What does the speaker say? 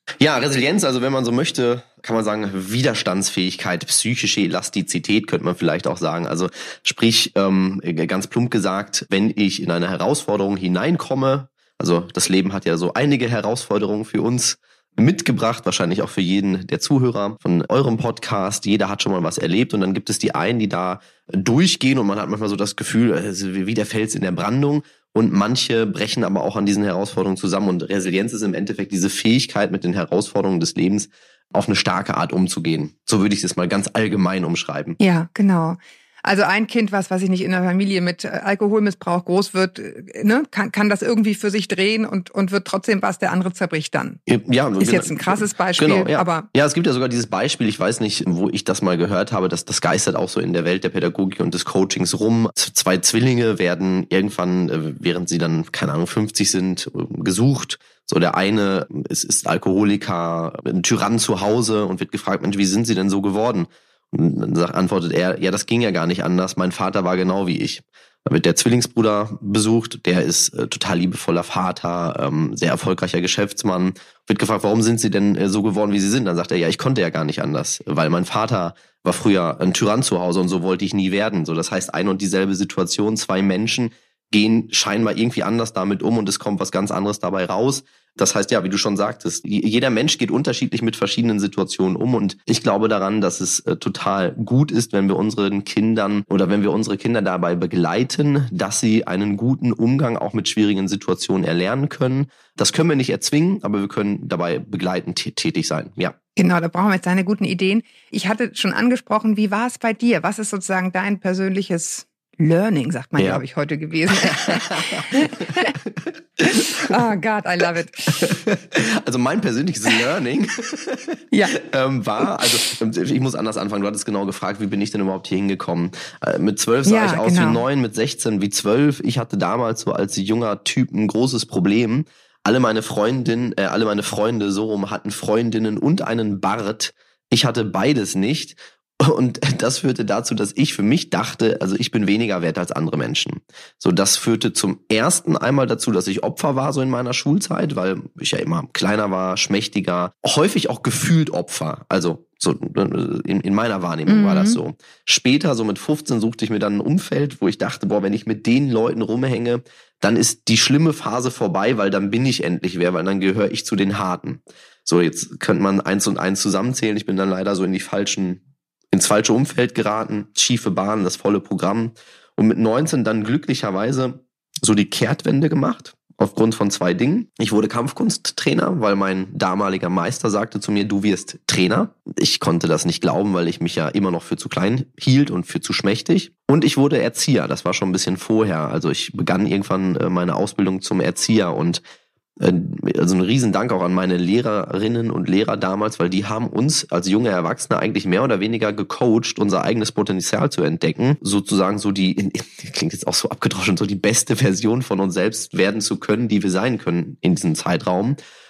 Ja, Resilienz, also wenn man so möchte, kann man sagen, Widerstandsfähigkeit, psychische Elastizität könnte man vielleicht auch sagen. Also sprich, ähm, ganz plump gesagt, wenn ich in eine Herausforderung hineinkomme, also das Leben hat ja so einige Herausforderungen für uns mitgebracht, wahrscheinlich auch für jeden der Zuhörer von eurem Podcast. Jeder hat schon mal was erlebt und dann gibt es die einen, die da durchgehen und man hat manchmal so das Gefühl, wie der Fels in der Brandung und manche brechen aber auch an diesen Herausforderungen zusammen und Resilienz ist im Endeffekt diese Fähigkeit, mit den Herausforderungen des Lebens auf eine starke Art umzugehen. So würde ich es mal ganz allgemein umschreiben. Ja, genau. Also ein Kind, was, was ich nicht in einer Familie mit äh, Alkoholmissbrauch groß wird, äh, ne, kann, kann das irgendwie für sich drehen und, und wird trotzdem was, der andere zerbricht dann. Ja, ist jetzt ein krasses Beispiel, genau, ja. aber. Ja, es gibt ja sogar dieses Beispiel, ich weiß nicht, wo ich das mal gehört habe, dass das geistert auch so in der Welt der Pädagogik und des Coachings rum. Zwei Zwillinge werden irgendwann, äh, während sie dann, keine Ahnung, 50 sind, gesucht. So der eine ist, ist Alkoholiker, ein Tyrann zu Hause und wird gefragt, Mensch, wie sind sie denn so geworden? Und dann sagt, antwortet er, ja, das ging ja gar nicht anders. Mein Vater war genau wie ich. Dann wird der Zwillingsbruder besucht, der ist äh, total liebevoller Vater, ähm, sehr erfolgreicher Geschäftsmann. Wird gefragt, warum sind sie denn äh, so geworden, wie sie sind? Dann sagt er, ja, ich konnte ja gar nicht anders, weil mein Vater war früher ein Tyrann zu Hause und so wollte ich nie werden. So, das heißt, ein und dieselbe Situation, zwei Menschen gehen scheinbar irgendwie anders damit um und es kommt was ganz anderes dabei raus. Das heißt, ja, wie du schon sagtest, jeder Mensch geht unterschiedlich mit verschiedenen Situationen um und ich glaube daran, dass es äh, total gut ist, wenn wir unseren Kindern oder wenn wir unsere Kinder dabei begleiten, dass sie einen guten Umgang auch mit schwierigen Situationen erlernen können. Das können wir nicht erzwingen, aber wir können dabei begleitend tätig sein. Ja. Genau, da brauchen wir jetzt deine guten Ideen. Ich hatte schon angesprochen, wie war es bei dir? Was ist sozusagen dein persönliches Learning, sagt man, ja. glaube ich, heute gewesen. oh God, I love it. Also mein persönliches Learning ja. ähm, war, also ich muss anders anfangen, du hattest genau gefragt, wie bin ich denn überhaupt hier hingekommen? Äh, mit zwölf sah ja, ich aus genau. wie neun, mit sechzehn wie zwölf. Ich hatte damals so als junger Typ ein großes Problem. Alle meine Freundinnen, äh, alle meine Freunde so rum hatten Freundinnen und einen Bart. Ich hatte beides nicht und das führte dazu, dass ich für mich dachte, also ich bin weniger wert als andere Menschen. So, das führte zum ersten einmal dazu, dass ich Opfer war so in meiner Schulzeit, weil ich ja immer kleiner war, schmächtiger, häufig auch gefühlt Opfer. Also so in, in meiner Wahrnehmung mhm. war das mhm. so. Später, so mit 15, suchte ich mir dann ein Umfeld, wo ich dachte, boah, wenn ich mit den Leuten rumhänge, dann ist die schlimme Phase vorbei, weil dann bin ich endlich wer, weil dann gehöre ich zu den Harten. So, jetzt könnte man eins und eins zusammenzählen. Ich bin dann leider so in die falschen ins falsche Umfeld geraten, schiefe Bahn, das volle Programm und mit 19 dann glücklicherweise so die Kehrtwende gemacht aufgrund von zwei Dingen. Ich wurde Kampfkunsttrainer, weil mein damaliger Meister sagte zu mir, du wirst Trainer. Ich konnte das nicht glauben, weil ich mich ja immer noch für zu klein hielt und für zu schmächtig. Und ich wurde Erzieher, das war schon ein bisschen vorher. Also ich begann irgendwann äh, meine Ausbildung zum Erzieher und also ein Riesendank auch an meine Lehrerinnen und Lehrer damals, weil die haben uns als junge Erwachsene eigentlich mehr oder weniger gecoacht, unser eigenes Potenzial zu entdecken, sozusagen so die, klingt jetzt auch so abgedroschen, so die beste Version von uns selbst werden zu können, die wir sein können in diesem Zeitraum.